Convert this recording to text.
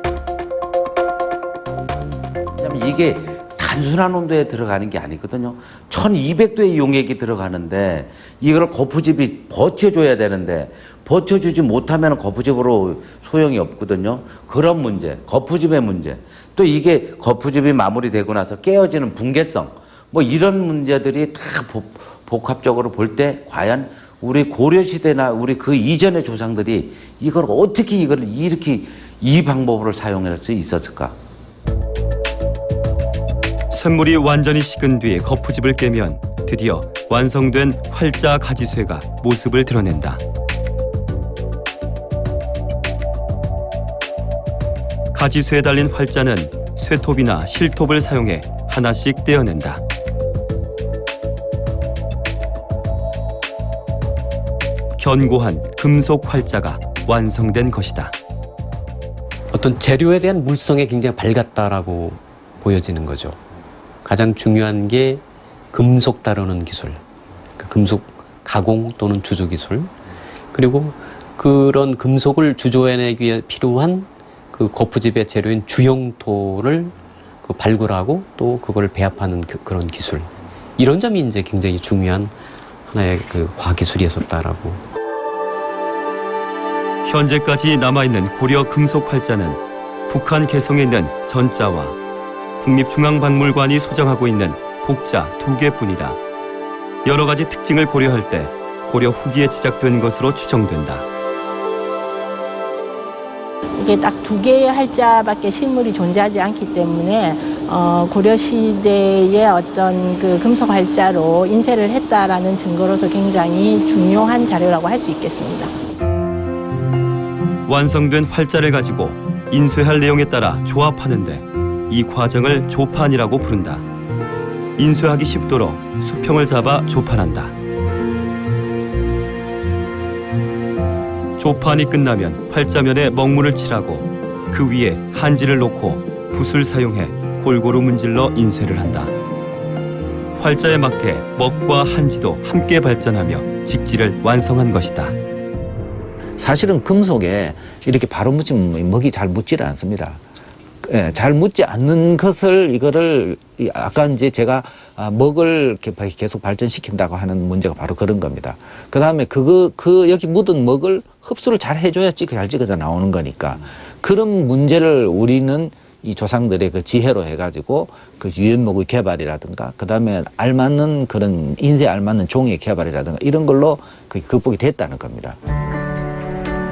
이게 단순한 온도에 들어가는 게 아니거든요. 1200도의 용액이 들어가는데 이걸 거푸집이 버텨줘야 되는데 버텨주지 못하면 거푸집으로 소용이 없거든요. 그런 문제, 거푸집의 문제. 또 이게 거푸집이 마무리되고 나서 깨어지는 붕괴성. 뭐 이런 문제들이 다 복, 복합적으로 볼 때 과연 우리 고려 시대나 우리 그 이전의 조상들이 이걸 어떻게 이걸 이렇게 이 방법으로 사용할 수 있었을까? 쇳물이 완전히 식은 뒤 거푸집을 깨면 드디어 완성된 활자 가지쇠가 모습을 드러낸다. 가지쇠에 달린 활자는 쇠톱이나 실톱을 사용해 하나씩 떼어낸다. 견고한 금속 활자가 완성된 것이다. 어떤 재료에 대한 물성에 굉장히 밝았다라고 보여지는 거죠. 가장 중요한 게 금속 다루는 기술, 그 금속 가공 또는 주조 기술, 그리고 그런 금속을 주조해내기 위해 필요한 그 거푸집의 재료인 주영토를 그 발굴하고 또 그걸 배합하는 그, 그런 기술. 이런 점이 이제 굉장히 중요한 하나의 그 과기술이었었다라고 현재까지 남아있는 고려 금속 활자는 북한 개성에 있는 전자와 국립중앙박물관이 소장하고 있는 복자 두 개뿐이다. 여러 가지 특징을 고려할 때 고려 후기에 제작된 것으로 추정된다. 이게 딱 두 개의 활자밖에 실물이 존재하지 않기 때문에 어, 고려 시대의 어떤 그 금속 활자로 인쇄를 했다라는 증거로서 굉장히 중요한 자료라고 할 수 있겠습니다. 완성된 활자를 가지고 인쇄할 내용에 따라 조합하는데 이 과정을 조판이라고 부른다. 인쇄하기 쉽도록 수평을 잡아 조판한다. 조판이 끝나면 활자면에 먹물을 칠하고 그 위에 한지를 놓고 붓을 사용해 골고루 문질러 인쇄를 한다. 활자에 맞게 먹과 한지도 함께 발전하며 직지를 완성한 것이다. 사실은 금속에 이렇게 바로 묻히면 먹이 잘 묻지를 않습니다. 예, 잘 묻지 않는 것을 이거를 이 아까 이제 제가 아, 먹을 계속 발전시킨다고 하는 문제가 바로 그런 겁니다. 그 다음에 그거 그 여기 묻은 먹을 흡수를 잘 해줘야 찍, 잘 찍어져 나오는 거니까 그런 문제를 우리는 이 조상들의 그 지혜로 해가지고 그 유연목의 개발이라든가 그 다음에 알맞는 그런 인쇄 알맞는 종이의 개발이라든가 이런 걸로 그 극복이 됐다는 겁니다.